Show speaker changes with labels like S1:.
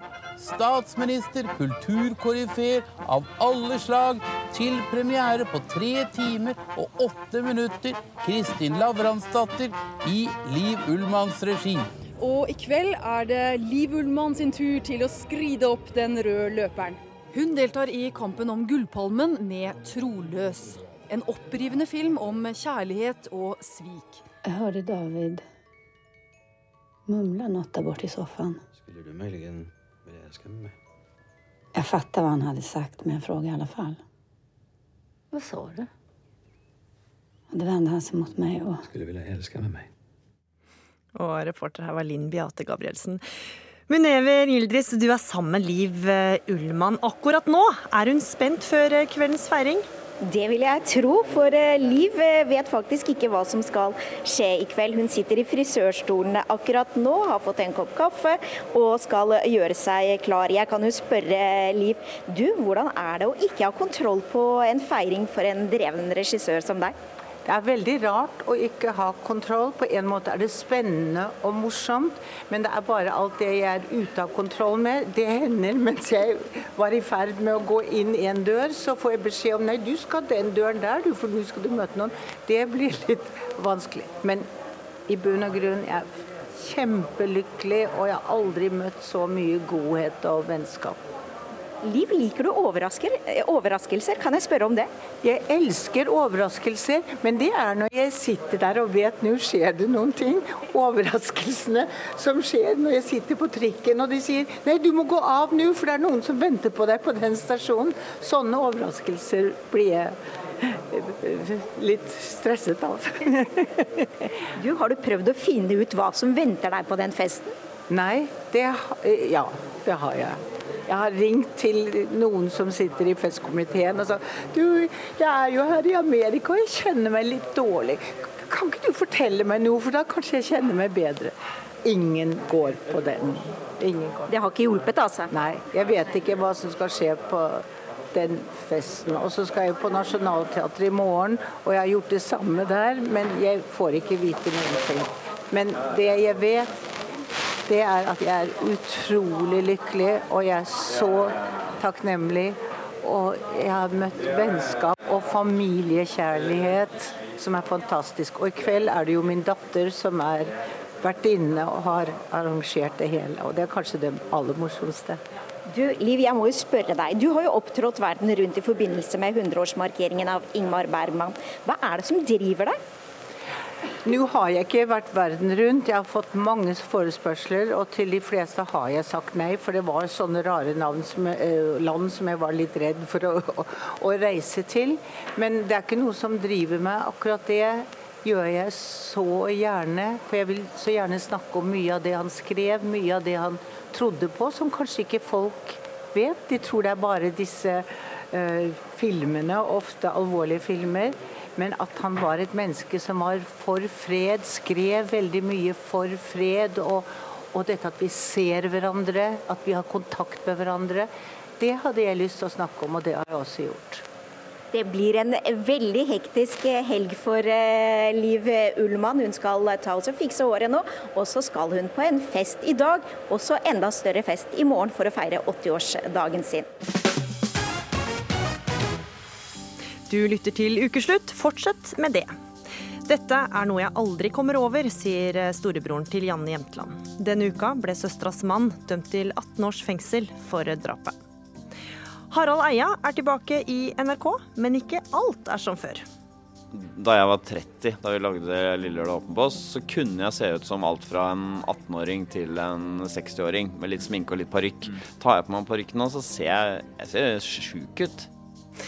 S1: Statsminister, kulturkoryfeer av alle slag, til premiere på tre timer og åtte minutter, Kristin Lavransdatter i Liv Ullmanns regi.
S2: Og i kveld er det Liv Ullmann sin tur til å skride opp den røde løperen. Hun deltar i kampen om Gullpalmen med 'Troløs'. En opprivende film om kjærlighet og svik.
S3: Jeg hører David mumla något där bort i soffan.
S4: Skulle du möjligen vilja älska med mig?
S3: Jag fattar vad han hade sagt, men jag frågade i alla fall.
S5: Vad sa du?
S3: Och då vände han sig mot mig och...
S4: Skulle du vilja älska med mig?
S6: Og reporter her var Linn Beate Gabrielsen. Munever Yildiz, du er sammen med Liv eh, Ullmann akkurat nå. Er hun spent før eh, kveldens feiring?
S7: Det vil jeg tro, for eh, Liv eh, vet faktisk ikke hva som skal skje i kveld. Hun sitter i frisørstolen akkurat nå, har fått en kopp kaffe og skal gjøre seg klar. Jeg kan jo spørre Liv, du, hvordan er det å ikke ha kontroll på en feiring for en dreven regissør som deg?
S8: Det er veldig rart å ikke ha kontroll. På en måte er det spennende og morsomt, men det er bare alt det jeg er ute av kontroll med. Det hender mens jeg var i ferd med å gå inn en dør, så får jeg beskjed om nei, du skal den døren der, du, for nå skal du møte noen. Det blir litt vanskelig. Men i bunn og grunn jeg er kjempelykkelig, og jeg har aldri møtt så mye godhet og vennskap.
S7: Liv, liker du eh, overraskelser? Kan jeg spørre om det?
S8: Jeg elsker overraskelser, men det er når jeg sitter der og vet nå skjer det noen ting. Overraskelsene som skjer når jeg sitter på trikken og de sier nei, du må gå av nå, for det er noen som venter på deg på den stasjonen. Sånne overraskelser blir jeg litt stresset av.
S7: Du, Har du prøvd å finne ut hva som venter deg på den festen?
S8: Nei, det, ja, det har jeg. Jeg har ringt til noen som sitter i festkomiteen og sagt du, jeg er jo her i Amerika og jeg kjenner meg litt dårlig. Kan ikke du fortelle meg noe, for da kanskje jeg kjenner meg bedre. Ingen går på den. Ingen går.
S7: Det har ikke hjulpet, altså?
S8: Nei. Jeg vet ikke hva som skal skje på den festen. Og så skal jeg på Nationaltheatret i morgen, og jeg har gjort det samme der, men jeg får ikke vite noen ting. Men det jeg vet, det er at jeg er utrolig lykkelig, og jeg er så takknemlig. Og jeg har møtt vennskap og familiekjærlighet som er fantastisk. Og i kveld er det jo min datter som er vertinne og har arrangert det hele. Og det er kanskje det aller morsomste.
S7: Du, Liv, jeg må jo spørre deg. Du har jo opptrådt verden rundt i forbindelse med 100-årsmarkeringen av Ingmar Bergman. Hva er det som driver deg?
S8: Nå har jeg ikke vært verden rundt. Jeg har fått mange forespørsler, og til de fleste har jeg sagt nei. For det var sånne rare som, eh, land som jeg var litt redd for å, å, å reise til. Men det er ikke noe som driver meg. Akkurat det gjør jeg så gjerne. For jeg vil så gjerne snakke om mye av det han skrev, mye av det han trodde på, som kanskje ikke folk vet. De tror det er bare disse eh, filmene, ofte alvorlige filmer. Men at han var et menneske som var for fred, skrev veldig mye for fred. Og, og dette at vi ser hverandre, at vi har kontakt med hverandre. Det hadde jeg lyst til å snakke om, og det har jeg også gjort.
S7: Det blir en veldig hektisk helg for eh, Liv Ullmann. Hun skal ta oss og fikse håret nå, og så skal hun på en fest i dag. Og så enda større fest i morgen for å feire 80-årsdagen sin.
S6: Du lytter til Ukeslutt. Fortsett med det. Dette er noe jeg aldri kommer over, sier storebroren til Janne Jemtland. Denne uka ble søsteras mann dømt til 18 års fengsel for drapet. Harald Eia er tilbake i NRK, men ikke alt er som før.
S9: Da jeg var 30, da vi lagde Lille Lørdag åpen på oss, så kunne jeg se ut som alt fra en 18-åring til en 60-åring med litt sminke og litt parykk. Tar jeg på meg parykken nå, så ser jeg, jeg ser sjuk ut.